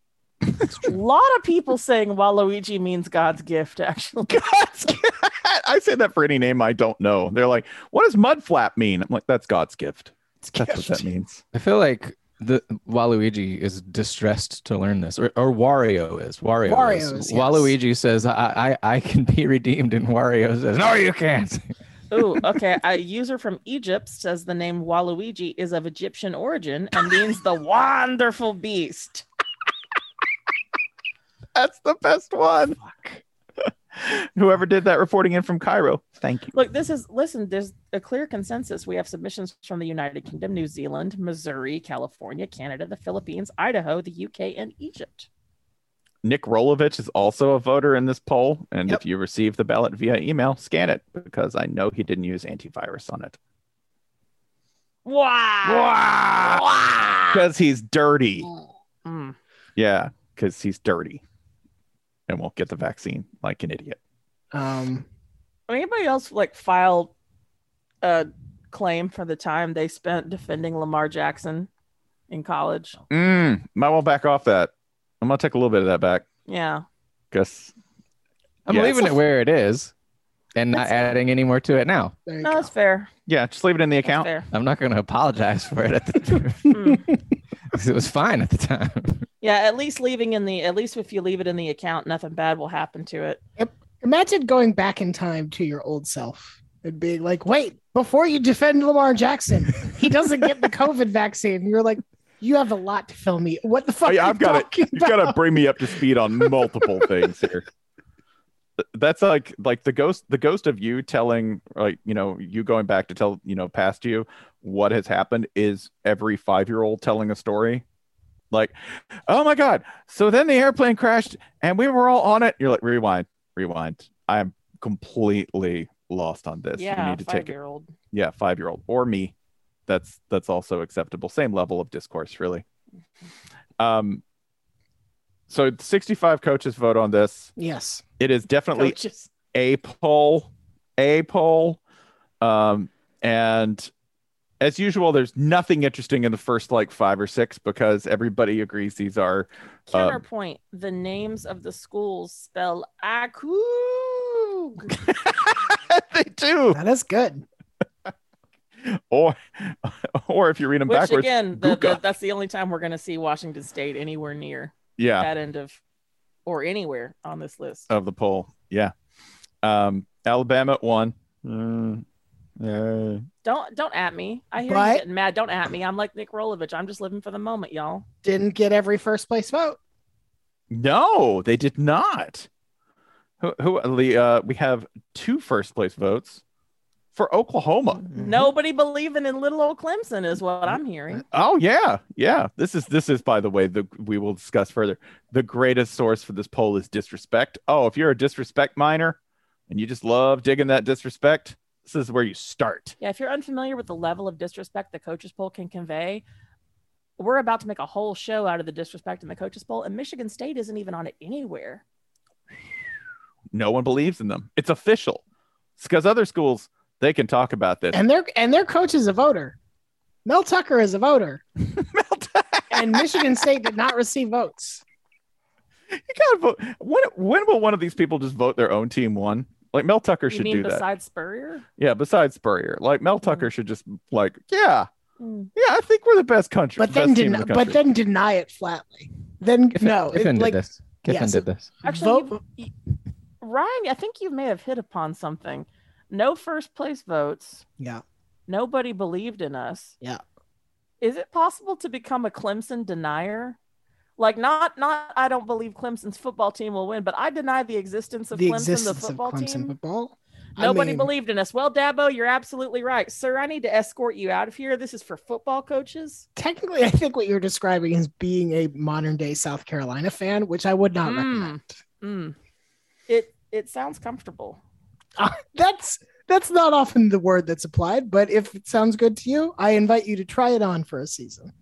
A lot of people saying Waluigi means God's gift, actually. God's gift. I say that for any name I don't know. They're like, what does mudflap mean? I'm like, that's God's gift. That's what that means. I feel like the Waluigi is distressed to learn this, or, or Wario is. Wario, is. Wario is, yes. Waluigi says, I, "I I can be redeemed," and Wario says, "No, you can't." Ooh, okay. A user from Egypt says the name Waluigi is of Egyptian origin and means the wonderful beast. That's the best one. Whoever did that reporting in from Cairo, thank you. Look, this is listen, there's a clear consensus. We have submissions from the United Kingdom, New Zealand, Missouri, California, Canada, the Philippines, Idaho, the UK, and Egypt. Nick Rolovich is also a voter in this poll. And Yep. if you receive the ballot via email, scan it because I know he didn't use antivirus on it. Wow. Because he's dirty. Ah. Mm. Yeah, because he's dirty and won't get the vaccine like an idiot. Um, Anybody else like file a claim for the time they spent defending Lamar Jackson in college? Mm, might well back off that. I'm going to take a little bit of that back. Yeah. Guess I'm Yeah. leaving it where it is, and not adding any more to it now. there you No, go. that's fair. yeah, just leave it in the That's account. fair. I'm not going to apologize for it at the Hmm. because it was fine at the time. Yeah, at least leaving in the at least if you leave it in the account, nothing bad will happen to it. Imagine going back in time to your old self and being like, wait, before you defend Lamar Jackson, he doesn't get the COVID vaccine. You're like, you have a lot to fill me. What the fuck? Oh, yeah, I've got it. it. You've got to bring me up to speed on multiple things here. Th- That's like like the ghost the ghost of you telling like you know you going back to tell you know past you what has happened is every 5-year-old telling a story. Like, "Oh my god, so then the airplane crashed and we were all on it." You're like, "Rewind, rewind. I am completely lost on this. yeah, you need to five take it." year old. Yeah, 5-year-old or me. That's that's also acceptable. Same level of discourse, really. Um so 65 coaches vote on this. Yes. It is definitely Coaches. a poll, a poll. Um, and as usual, there's nothing interesting in the first like five or six because everybody agrees these are Counterpoint: The names of the schools spell Akug. they do. That is good. Or or if you read them Which backwards, again, the, the, Gooka. that's the only time we're going to see Washington State anywhere near yeah. Uh, that end of, or anywhere on this list. of the poll. Yeah. Um, Alabama at one. Mm, yeah. don't don't at me. I hear But- you getting mad. Don't at me. I'm like Nick Rolovich. I'm just living for the moment, y'all. Didn't get every first place vote. No, they did not. Who, who the, uh, we have two first place votes for Oklahoma. Mm-hmm. Nobody believing in little old Clemson is what I'm hearing. Oh yeah, yeah. This is this is by the way the we will discuss further. The greatest source for this poll is disrespect. Oh, if you're a disrespect miner and you just love digging that disrespect, this is where you start. Yeah, if you're unfamiliar with the level of disrespect the coaches poll can convey, we're about to make a whole show out of the disrespect in the coaches poll, and Michigan State isn't even on it anywhere. No one believes in them. It's official. It's because other schools they can talk about this. And their and their coach is a voter. Mel Tucker is a voter. and Michigan State did not receive votes. You gotta vote. When when will one of these people just vote their own team one? Like Mel Tucker you should mean Mm-hmm. do that. besides Spurrier? Yeah, besides Spurrier, like Mel Tucker should just like yeah, Mm. Yeah, I think we're the best country. but then best team in den- the but country. then deny it flatly. Then Kiffin, no, it- Kiffin Oh, like did this. Kiffin yes. did this. Actually, vote. Ryan, I think you may have hit upon something. No first place votes. Yeah, Nobody believed in us. Yeah. Is it possible to become a Clemson denier? Like not not I don't believe Clemson's football team will win, but I deny the existence of the Clemson existence the football of Clemson team. football. I Nobody mean, believed in us. Well, Dabo, you're absolutely right. Sir, I need to escort you out of here. This is for football coaches. Technically, I think what you're describing is being a modern day South Carolina fan, which I would not Mm. recommend. Mm. It it sounds comfortable. That's that's not often the word that's applied, but if it sounds good to you, I invite you to try it on for a season.